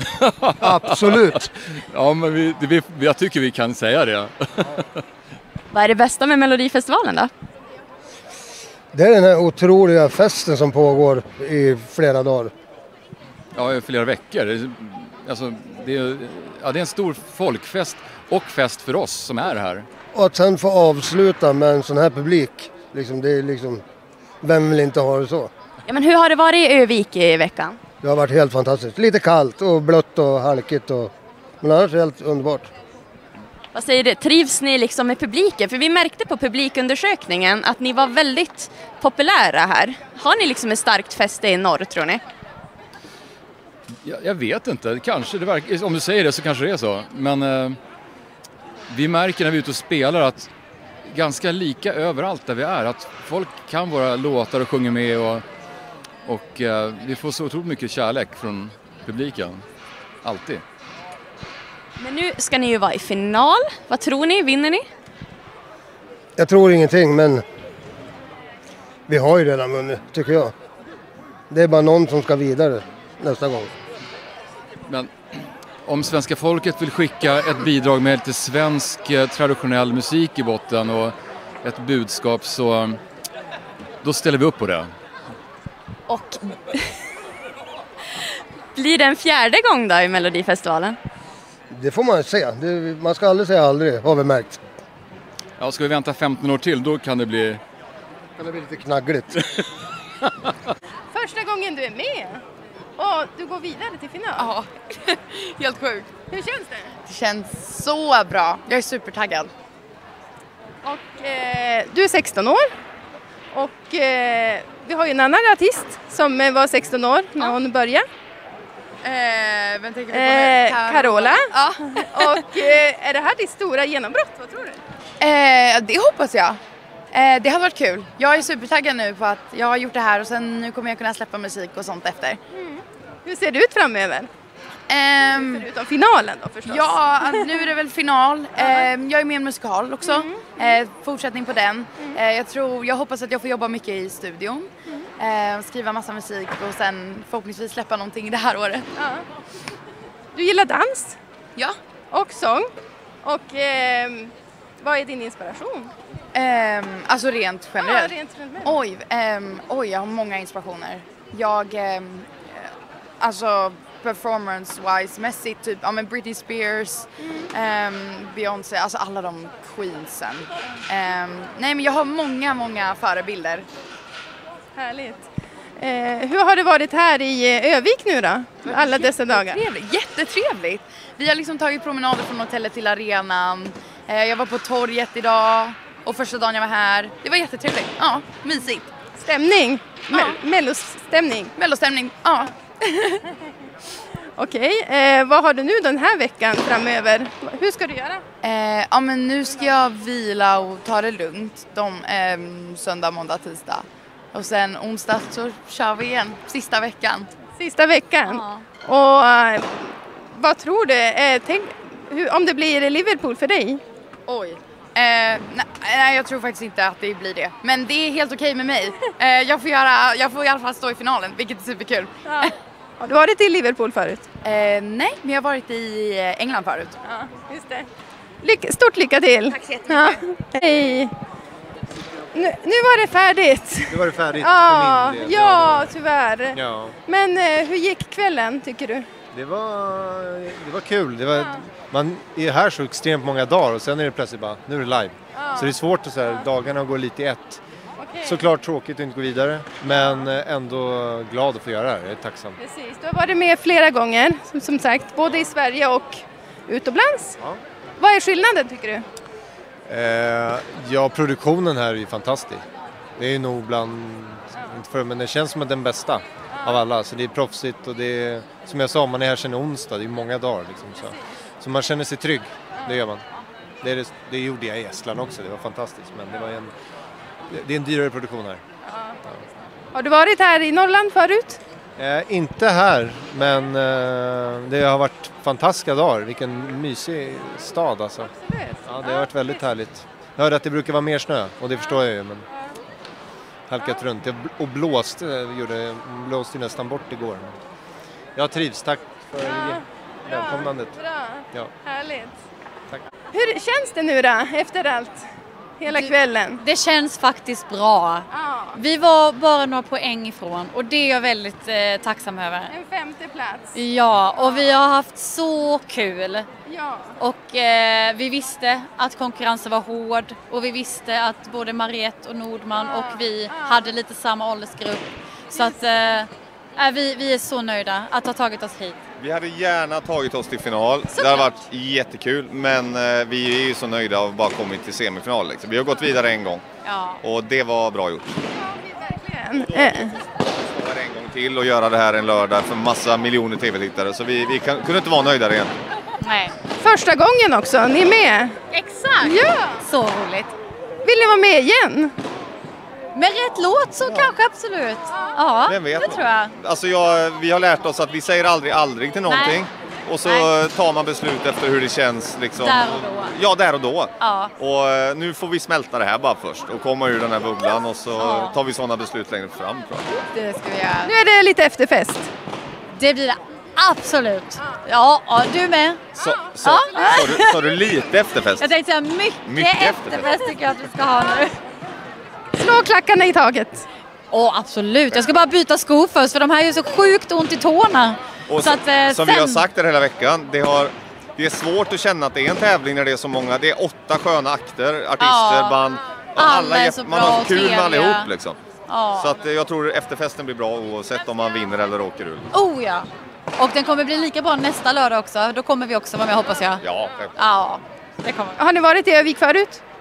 Absolut. Ja, men vi, vi, jag tycker vi kan säga det. Vad är det bästa med Melodifestivalen då? Det är den här otroliga festen som pågår i flera dagar. Ja, i flera veckor. Alltså, det, är, ja, det är en stor folkfest och fest för oss som är här. Och att sen få avsluta med en sån här publik, liksom, det är liksom, vem vill inte ha det så? Ja men hur har det varit i Övik i veckan? Det har varit helt fantastiskt. Lite kallt och blött och halkigt och, men annars helt underbart. Vad säger du, trivs ni liksom med publiken? För vi märkte på publikundersökningen att ni var väldigt populära här. Har ni liksom ett starkt fäste i norr tror ni? Jag, jag vet inte, kanske det verkar, om du säger det så kanske det är så. Men eh, vi märker när vi är ute och spelar att ganska lika överallt där vi är, att folk kan våra låtar och sjunger med och, och eh, vi får så otroligt mycket kärlek från publiken. Alltid. Men nu ska ni ju vara i final. Vad tror ni? Vinner ni? Jag tror ingenting men vi har ju redan vunnit, tycker jag. Det är bara någon som ska vidare nästa gång. Men om svenska folket vill skicka ett bidrag med lite svensk eh, traditionell musik i botten och ett budskap så eh, då ställer vi upp på det. Och blir det en fjärde gång då i Melodifestivalen? Det får man se. Det, man ska aldrig säga aldrig, har vi märkt. Ja, ska vi vänta 15 år till då kan det bli... Kan det bli lite knaggligt. Första gången du är med och du går vidare till final. Ja, helt sjukt. Hur känns det? Det känns så bra. Jag är supertaggad. Och, eh, du är 16 år och eh, vi har ju en annan artist som eh, var 16 år när hon började. Eh, vem tänker du på Eh, nu? Carola. Ja. Och eh, är det här ditt stora genombrott? Vad tror du? Eh, det hoppas jag. Eh, det har varit kul. Jag är supertaggad nu på att jag har gjort det här och sen nu kommer jag kunna släppa musik och sånt efter. Hur ser det ut framöver? Ehm, Förutom finalen då förstås. ja, nu är det väl final. Ehm, jag är med i en musikal också. Eh, fortsättning på den. Eh, jag, tror, jag hoppas att jag får jobba mycket i studion. Eh, skriva massa musik och sen förhoppningsvis släppa någonting det här året. Ja. Du gillar dans Ja. och sång. Och ehm, vad är din inspiration? Ehm, alltså rent Ja, generellt. rent generellt. Oj, ehm, oj, jag har många inspirationer. Jag, eh, alltså performance-wise, mässigt, typ ja, men Britney Spears, ehm, Beyoncé, alltså alla de queensen. Ehm, nej men jag har många, många förebilder. Härligt. Eh, hur har det varit här i eh, Övik nu då? Alla dessa dagar? Trevligt, jättetrevligt! Vi har liksom tagit promenader från hotellet till arenan. Eh, jag var på torget idag och första dagen jag var här. Det var jättetrevligt. Ja, mysigt. Stämning? Me- Ja. Mellostämning? Mellostämning. Ja. Okej, eh, vad har du nu den här veckan framöver? Hur ska du göra? Eh, ja men nu ska jag vila och ta det lugnt de, ehm, söndag, måndag, tisdag. Och sen onsdag så kör vi igen, sista veckan. Sista veckan? Och eh, vad tror du? Eh, tänk, hur, om det blir Liverpool för dig? Oj. Eh, nej, jag tror faktiskt inte att det blir det. Men det är helt okej med mig. Eh, jag, får göra, jag får i alla fall stå i finalen, vilket är superkul. Har du varit i Liverpool förut? Eh, nej, men jag har varit i eh, England förut. Ja, just det. Lyck, stort lycka till! Tack så jättemycket. Ja, hej! Nu, nu var det färdigt. Nu var det färdigt Ja, för min del. ja tyvärr. ja. Men eh, hur gick kvällen tycker du? Det var, det var kul. Det var, Man är här så extremt många dagar och sen är det plötsligt bara, nu är det live. Så det är svårt att så här, dagarna går lite i ett. Okej. Såklart tråkigt att inte gå vidare men eh, ändå glad att få göra det här. Jag är tacksam. Precis, du har varit med flera gånger som, som sagt, både i Sverige och utomlands. Ja. Vad är skillnaden tycker du? Eh, ja, produktionen här är ju fantastisk. Det är ju nog bland, inte för, men det känns som att den bästa av alla. Så det är proffsigt och det är, som jag sa, man är här sedan onsdag, det är många dagar liksom. Så, så man känner sig trygg, det gör man. Det, är det, gjorde jag i Estland också, det var fantastiskt. Men det, var en, det är en dyrare produktion här. Har du varit här i Norrland förut? Eh, inte här, men eh, det har varit fantastiska dagar. Vilken mysig stad alltså. Ja, det har varit väldigt härligt. Jag hörde att det brukar vara mer snö och det förstår jag ju men halkat runt Det och blåste, gjorde, blåste nästan bort igår. Jag trivs, tack för välkomnandet. Bra, Ja. härligt. Tack. Hur känns det nu då, efter allt? Hela kvällen? Det känns faktiskt bra. Ja, Vi var bara några poäng ifrån och det är jag väldigt eh, tacksam över. en femte plats. Ja, och vi har haft så kul. Ja. Och eh, vi visste att konkurrensen var hård och vi visste att både Mariette och Nordman och vi hade lite samma åldersgrupp. Så att eh, äh, vi, vi är så nöjda att ha tagit oss hit. Vi hade gärna tagit oss till final. Det hade varit jättekul, men eh, vi är ju så nöjda av att bara kommit till semifinal. Liksom. Vi har gått vidare en gång Ja. och det var bra gjort. Verkligen. En gång till och göra det här en lördag för massa miljoner tv-tittare. Så vi, vi kan, kunde inte vara nöjdare igen. Nej. Första gången också, ni är med? Exakt! Ja! Så roligt. Vill ni vara med igen? Med rätt låt så kanske absolut. Ja, Vem vet? det tror jag. Alltså jag, vi har lärt oss att vi säger aldrig aldrig till någonting. Och så Nej. tar man beslut efter hur det känns. Liksom. Där och då. Ja, där och då. Ja. Och eh, nu får vi smälta det här bara först och komma ur den här bubblan och så Ja. tar vi sådana beslut längre fram. Tror jag. Det ska vi göra. Nu är det lite efterfest. Det blir det absolut. Ja, ja du med. Så, så, Ja. sa, du, sa du lite efterfest? Jag tänkte säga mycket, Mycket efterfest tycker jag att vi ska ha nu. Slå klackarna i taket. Åh, absolut. Jag ska bara byta skor först för de här gör så sjukt ont i tårna. Och så att, eh, som sen... vi har sagt det hela veckan, det, har, det är svårt att känna att det är en tävling när det är så många. Det är åtta sköna akter, artister, Ja. band. Alla är så man bra har kul med allihop liksom. Ja. Så att eh, jag tror efterfesten blir bra oavsett om man vinner eller åker ur. Oh ja. Och den kommer bli lika bra nästa lördag också. Då kommer vi också vara med hoppas jag. Ja, självklart. Ja, det kommer. Har ni varit i Övik förut?